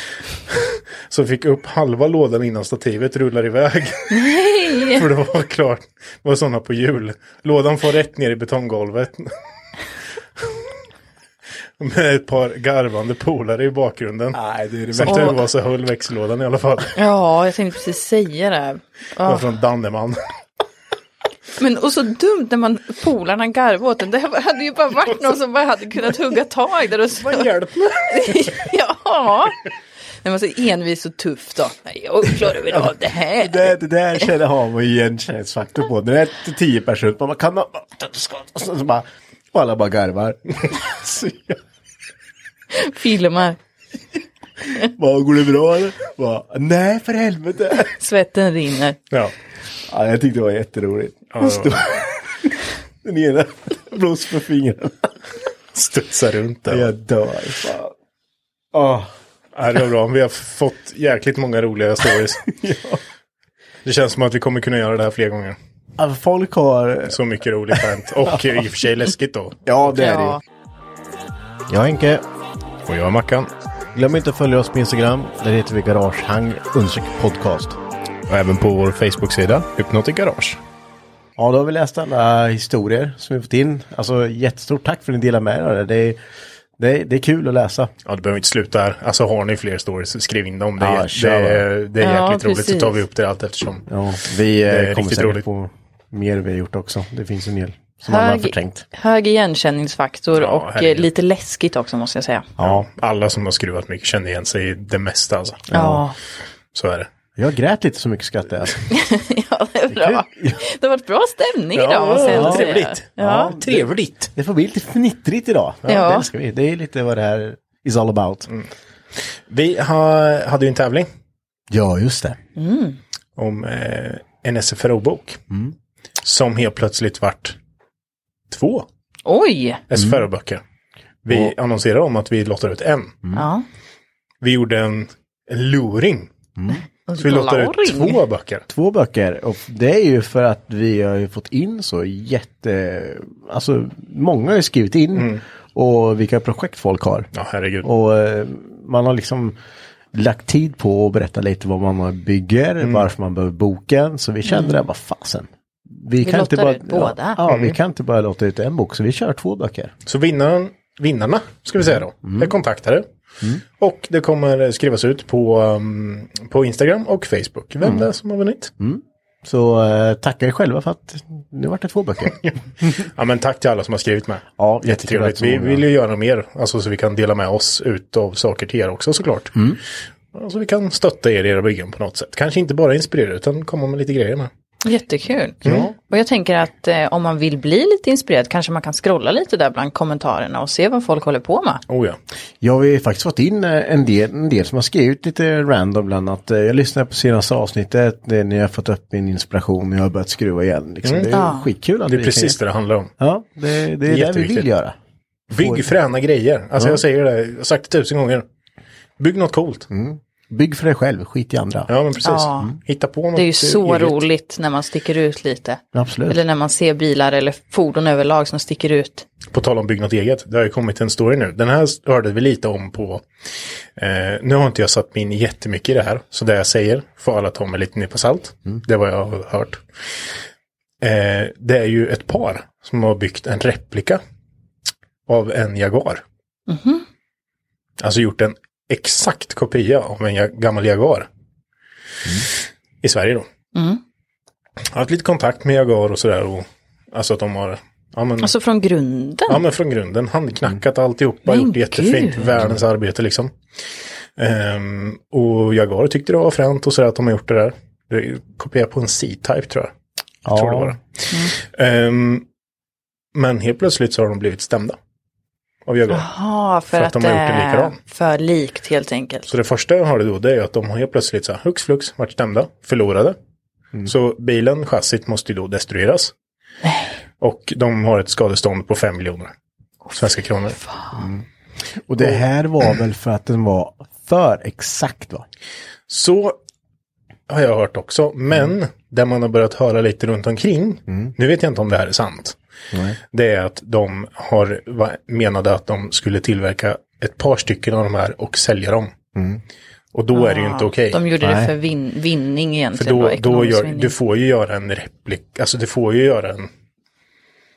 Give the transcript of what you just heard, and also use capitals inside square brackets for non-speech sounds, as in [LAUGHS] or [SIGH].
[LAUGHS] så jag fick upp halva lådan innan stativet rullar iväg. [LAUGHS] För det var klart, det var sådana på hjul. Lådan får rätt ner i betonggolvet. [LAUGHS] Med ett par garvande polare i bakgrunden. Nej, det är det Som värsta. tur var så höll växellådan i alla fall. Ja, jag tänkte precis säga det. Det var Ja. från Danneman. Men och så dumt när man polarna garvade åt den. Det hade ju bara varit någon som bara hade kunnat hugga tag där och så. Hjälp mig! [LAUGHS] ja. Den var så envis och tuff då. Nej, jag klarar väl av det här. Det, det där känner har man ju igenkänningsfaktor på. Det är till tio personer. Man kan man, och så, så bara, och alla bara garvar. [LAUGHS] Så jag Filmar. bara, går det bra eller? Bara, Nej för helvete. Svetten rinner. Ja. Ja, jag tyckte det var jätteroligt. det var- Stod- [LAUGHS] Den ena blås på fingrarna. Studsa runt [LAUGHS] där. Jag dör. Fan. Åh, Ja, det var bra. Vi har fått jäkligt många [LAUGHS] roliga stories. Det känns som att vi kommer kunna göra det här fler gånger. att folk har... Så mycket [LAUGHS] roligt hänt. Och eh, i och för sig läskigt då. Ja, det är det ju. Ja. Jag är Henke. Och jag är Mackan. Glöm inte att följa oss på Instagram. Där heter vi Garagehang understreck podcast. Och även på vår Facebook-sida, Hypnotic Garage. Ja, då har vi läst alla historier som vi fått in. Alltså jättestort tack för att ni delar med er av det. Det är, det är, det är kul att läsa. Ja, det behöver inte sluta här. Alltså har ni fler stories, skriv in dem. Det Ja, är, kör, det är, det är Ja, jäkligt roligt. Så precis. tar vi upp det allt eftersom. Ja, vi är eh, kommer riktigt säkert roligt. på mer vi har gjort också. Det finns en del som alla har Hög, förträngt. hög igenkänningsfaktor Ja, och eh, herregud. lite läskigt också måste jag säga. Ja, alla som har skruvat mycket känner igen sig i det mesta. Alltså. Ja, [LAUGHS] Så är det. Jag grät lite så mycket skratt alltså. jag. ja det är bra. Det har varit bra stämning idag måste jag ändå säga. Ja. Trevligt. Det får bli lite fnittrigt idag. Ja, Ja. Mm. Det älskar vi. Det är lite vad det här is all about. Vi har, hade ju en tävling. Ja, just det. om eh, en SFRO-bok. Som helt plötsligt vart två Oj! SFRO-böcker. Vi annonserade om att vi lottar ut en. Mm. Ja. Vi gjorde en, en luring. Så vi lottar ut Luring. två böcker. Två böcker och det är ju för att vi har ju fått in så jätte, alltså många har ju skrivit in och vilka projekt folk har. Ja, herregud. Och eh, man har liksom lagt tid på att berätta lite vad man bygger, varför man behöver boken. Så vi kände det, vad fasen. Vi lottar ut båda. Ja, ja vi kan inte bara låta ut en bok, så vi kör två böcker. Så vinnaren, vinnarna, ska vi säga då, är kontaktade. Och det kommer skrivas ut på, um, på Instagram och Facebook. Vem det är som har vunnit. Så eh, tacka er själva för att nu vart det två böcker. Ja, men tack till alla som har skrivit med. Ja, jättetrevligt Jättetrevligt. att så Vi många- vill ju göra mer, alltså så vi kan dela med oss ut av saker till er också såklart. Mm. Alltså vi kan stötta er i era byggen på något sätt. Kanske inte bara inspirera utan komma med lite grejer med. Jättekul. Mm. Och jag tänker att eh, om man vill bli lite inspirerad kanske man kan scrolla lite där bland kommentarerna och se vad folk håller på med. Oh ja. Ja, vi har faktiskt fått in eh, en del, en del som har skrivit lite random bland annat. eh, Jag lyssnade på senaste avsnittet, det, ni har fått upp min inspiration och jag har börjat skruva igen. Liksom. Det är Mm. Ja. skitkul att Det vi är precis det det handlar om. Kan, ja, det, det är det vi Jätteviktigt. vill göra. Bygg fräna grejer. Alltså jag säger det, jag har sagt det tusen gånger. Bygg något coolt. Bygg för dig själv, skit i andra. Ja men precis. Ja. Mm. Hitta på något Det är ju så eget. roligt när man sticker ut lite. Absolut. Eller när man ser bilar eller fordon överlag som sticker ut. På tal om bygg något eget, det har ju kommit en story nu. Den här hörde vi lite om på... Eh, nu har inte jag satt mig in jättemycket i det här, så det jag säger får alla ta med lite nypa salt. Det är vad jag har hört. Eh, det är ju ett par som har byggt en Mm-hmm. replika av en Jaguar. Alltså gjort en exakt kopia av en jag- gammal Jaguar. I Sverige då. Mm. Jag har haft lite kontakt med Jaguar och sådär. Och, alltså att de har, ja men, Alltså från grunden. ja, men från grunden, handknackat alltihopa, Men gjort det jättefint, gud. världens arbete liksom. Ehm, och Jaguar tyckte det var fränt och sådär att de har gjort det där. Det är kopierat på en C-Type tror jag. Jag tror det var det. Mm. Ehm, men helt plötsligt så har de blivit stämda. Av Jaguar. Ah. Jaha, för, att, de har gjort det det är likadant. för likt helt enkelt. Så det första jag hörde då det är att de har helt plötsligt så här hux flux varit stämda, förlorade. Mm. Så bilen, chassit måste ju då destrueras. Och de har ett skadestånd på 5 miljoner svenska kronor. Mm. Och det här var väl för att den var för exakt va? Så har jag hört också, men Mm. där man har börjat höra lite runt omkring, nu vet jag inte om det här är sant, det är att de har va- menade att de skulle tillverka ett par stycken av de här och sälja dem. Mm. Och då är det ju inte okej. De gjorde det Nej. för vin, vinning För egentligen. då, då ekonomisk gör, vinning. du får ju göra en replik, alltså du får ju göra en...